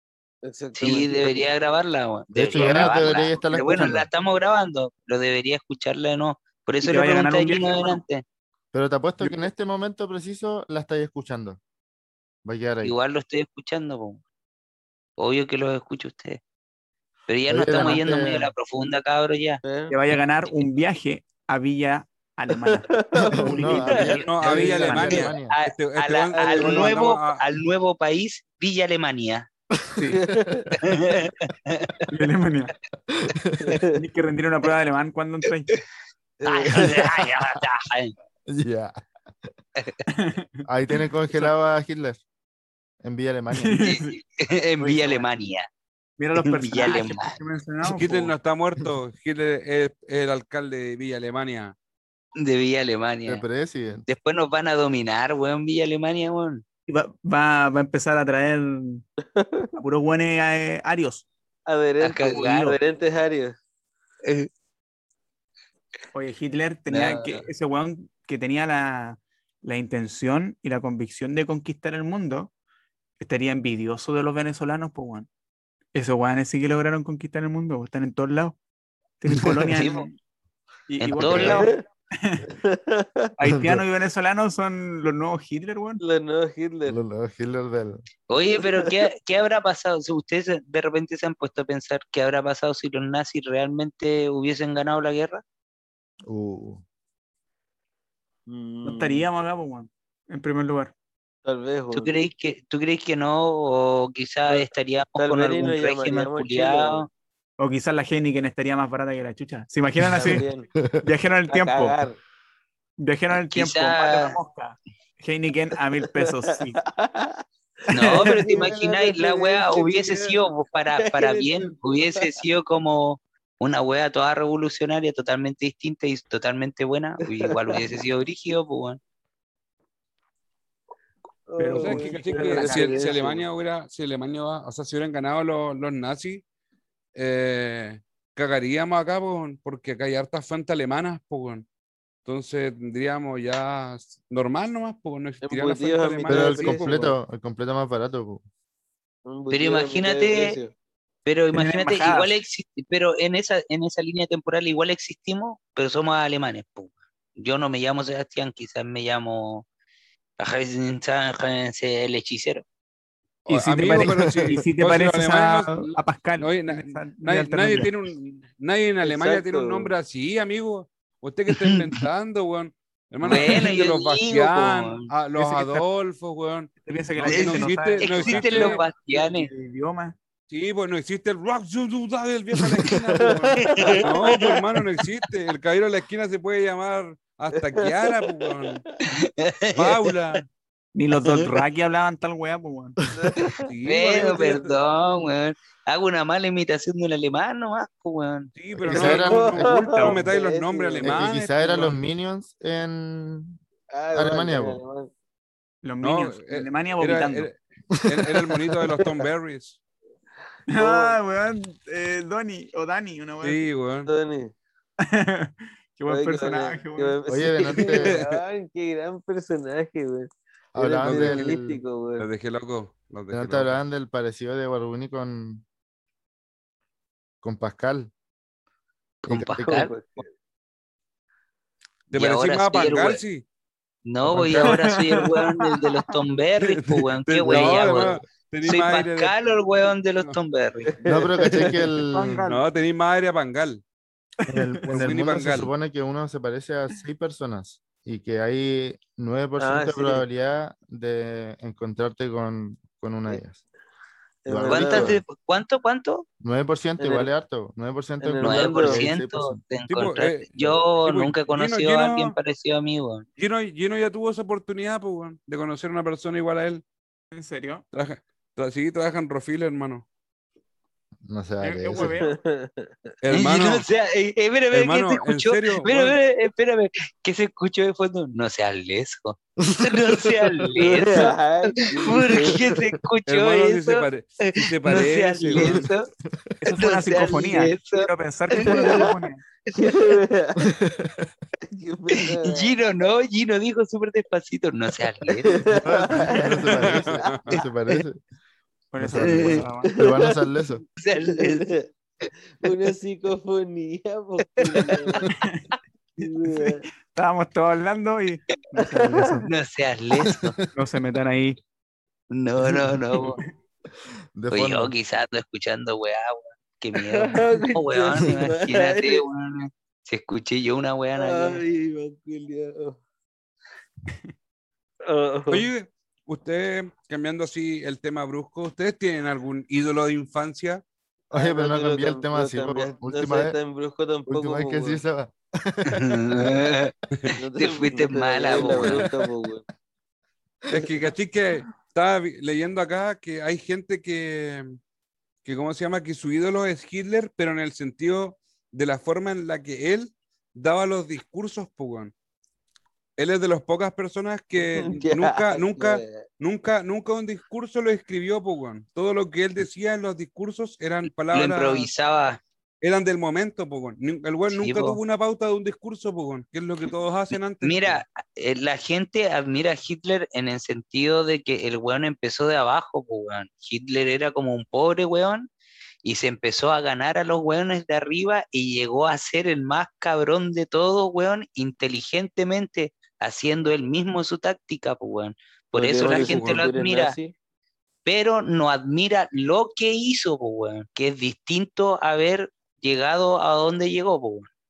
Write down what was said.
Exactamente. Sí, debería grabarla, weón. De hecho, Debería ya grabarla. debería estarla Pero bueno, escuchando. la estamos grabando, lo debería escucharla de no. Por eso te le vaya a ganar pregunté a un viaje, Gino hermano. delante. Pero te apuesto Yo- que en este momento preciso la estáis escuchando. Va a quedar ahí. Igual lo estoy escuchando, po. Obvio que lo escucho ustedes. Pero ya no Oye, estamos yendo delante- medio a la profunda, cabros, ya. ¿Eh? Te vaya a ganar un viaje a Villa Alemana. No, a Villa- No, a Villa Alemania. A- Este- este a la- weón- al, lo mandamos nuevo, a- al nuevo país, Villa Alemania. Sí, de Alemania. Tienes que rendir una prueba de alemán cuando entres. Ya. Ahí tienen congelado a Hitler. En Villa Alemania. en Villa Alemania. Mira los Villa personajes Alemana. que mencionamos. Hitler po. no está muerto. Hitler es el alcalde de Villa Alemania. De Villa Alemania. El presidente. Después nos van a dominar, weón, Villa Alemania, weón. va, va- va a empezar a traer a puros buenos eh, arios. Adherentes, cagar. adherentes áreas. Eh, Oye, Hitler tenía Nah. que, ese weón que tenía la, la intención y la convicción de conquistar el mundo, estaría envidioso de los venezolanos, pues weón. Esos weones sí que lograron conquistar el mundo, pues, están en todos lados. Tienen colonias Sí, en- po. y- En igual todos que lados. Haitianos y venezolanos son los nuevos Hitler, weón. Los nuevos Hitler. Lo- lo- Hitler del. Oye, pero ¿qué, qué habrá pasado? Si ustedes se- de repente se han puesto a pensar qué habrá pasado si los nazis realmente hubiesen ganado la guerra. Uh, Mm, No estaríamos acá, pues weón, en primer lugar. Tal vez, ¿Tú weón. crees que, tú crees que no? ¿O quizás estaríamos tal con vez y algún nos régimen llamaríamos Chile, culiado? O quizás la Heineken estaría más barata que la chucha. ¿Se imaginan así? También, Viajeros en el a tiempo. cagar. Viajeros en el tiempo. Quizá- mata la mosca. Heineken a mil pesos. sí. No, pero te Qué buena imagináis, la weá referencia, hubiese culiao. sido pues, para, para Eres bien, un- hubiese sido como una weá toda revolucionaria, totalmente distinta y totalmente buena, igual hubiese sido brígido, pues weón. Pero, Oh, ¿Sabes weón, qué, bueno, caché? qué Que gran si, el- si referencia, Alemania hubiera, si Alemania, va- o sea, si hubieran ganado los, los nazis, eh, cagaríamos acá, po, weón, porque acá hay hartas fuentes alemanas, po, weón. Entonces tendríamos ya s- normal nomás, pues no existiría la Embutidos fuente a mitad alemana. Pero de el sí, precio, completo, el completo más barato. po. weón. Pero Un butido a mitad de imagínate- precio. Pero Tenían imagínate, embajadas. igual existe, pero en esa, en esa línea temporal igual existimos, pero somos alemanes, pum. yo no me llamo Sebastián, quizás me llamo el hechicero. Y si te Amigo, pero parece- si- y si te no, si los pareces a, alemanes no- a Pascal. no, oye, na- esa- de Nadie, nadie alternativa. tiene un, nadie en Alemania tiene un Exacto. nombre así, amigo. Usted que está inventando, weón. Hermano, Bueno, existen yo los digo, Bastián, po. a- los Ese que está- Adolfos, weón. Te piensa que la No, gente no no existe- sabe no Existen existe. los bastianes. el idioma. Sí, pues no existe el rock zu, zu, da del viejo de la esquina. pues, weón. No, pues, hermano, no existe. El caballero de la esquina se puede llamar hasta Kiara, pues, weón. Paula. Ni los Dothraki hablaban tal weá, pues, weón. Sí, Bueno, weón, perdón, weón. Hago una mala imitación del alemán nomás, po, weón. Sí, pero no, Quizá eran- no, no, oculta, no metáis los nombres Es que quizás alemanes. quizá eran pues, los weón. Minions en. Ah, Alemania, bueno, po. alemán. Los No, Minions. eh, Alemania Era, vomitando. era- era el monito de los Tom Berries. Ah, weón. Eh, Donnie o Dani, una weá. Sí, weón. Tony. Qué buen Ay, qué personaje, bacán, weón. qué buen- Oye, de noche- Ay, qué gran personaje, güey. Era Hablaban los del. protagonístico, güey. Los dejé loco. Los de dejé noche loco. hablaban del parecido de Barbuni con. Con Pascal. Con te- te- Pascal. ¿Te Y parecí ahora más a sí, el Pascal, güey. sí? No, voy ahora soy el weón del de los Tom Berries, po, weón. Qué No, weón, además, tenís Soy más aire de- Pascal o el weón de los No. Tom Berries. No, pero caché que el, Pascal. No, tenís más aire a Pangal. en el, en Por el Winnie mundo se Pangal. supone que uno se parece a seis personas y que hay 9% de Ah, sí. probabilidad de encontrarte con, con una de Sí. ellas. Es Igual. verdad, ¿Cuántas güey. de- ¿Cuánto, cuánto? 9% En igual el- es harto. 9% de en el encontrar porque hay 9% 6%. de Tipo, encontrarte. eh, Yo tipo, nunca he Gino- conocido Gino- a alguien parecido a mí, weón. Gino, Gino ya tuvo esa oportunidad, pues, weón, de conocer a una persona igual a él. ¿En serio? Trabaja, tra- sí, trabaja en Rofil, hermano. No se Eh, ¿Qué, vale qué eso. hueveo? Hermano, No sea, eh, eh, espérame, que hermano, se en escuchó. serio, Mira, weón. mira, espérame, que se escuchó de fondo. No seas lesco. No seas lesco. Ay, ¿Por sí. qué se escuchó hermano, si se, eso? Eh, pare- si se No seas parece, weón. leso. Eso fue una No seas psicofonía. leso. Quiero pensar que fue una psicofonía. Qué pena. Gino no, Gino dijo súper despacito. No seas leso. No se parece. No se parece. Por No eso sé. no te pasaba, weón. Pero van a usar eso. No seas leso. Una psicofonía, po, culiao. Estábamos todos hablando y no se, No seas leso. no se metan ahí. No, no, no. weón. De Oye, yo fondo. quizás ando escuchando, weá, weón. Qué miedo. No, Oh, weón, imagínate, weón. Si escuché yo una weá aquí. Ay, po, culiao. Oh, oh. Oye, usted, cambiando así el tema brusco, ¿ustedes tienen algún ídolo de infancia? Oye, Ah, pero no te lo cambié el cam- tema no así. po. cambiaste, no Última seas vez- tan brusco tampoco, Última vez po, que sí weón. se va. No te fuiste no te mala, vayas po, la weón. brusca, po, weón. Es que, ¿cachai? Que estaba vi- leyendo acá que hay gente que, que, ¿cómo se llama? Que su ídolo es Hitler, pero en el sentido de la forma en la que él daba los discursos, Pugón. Él es de las pocas personas que Ya, nunca, qué nunca, weá. nunca, nunca un discurso lo escribió, Pugón. Todo lo que él decía en los discursos eran Mm. Lo palabras improvisaba. eran del momento, Pogón. El weón Sí, nunca po. tuvo una pauta de un discurso, Pogón, que es lo que todos hacen antes. Mira, eh, la gente admira a Hitler en el sentido de que el weón empezó de abajo, po, weón. Hitler era como un pobre weón y se empezó a ganar a los weones de arriba y llegó a ser el más cabrón de todos, weón, inteligentemente, haciendo él mismo su táctica, po, weón. Por Porque eso la vos eres un gente lo cultura admira. nazi. pero no admira lo que hizo, po, weón, que es distinto a haber llegado a donde llegó, po, weón.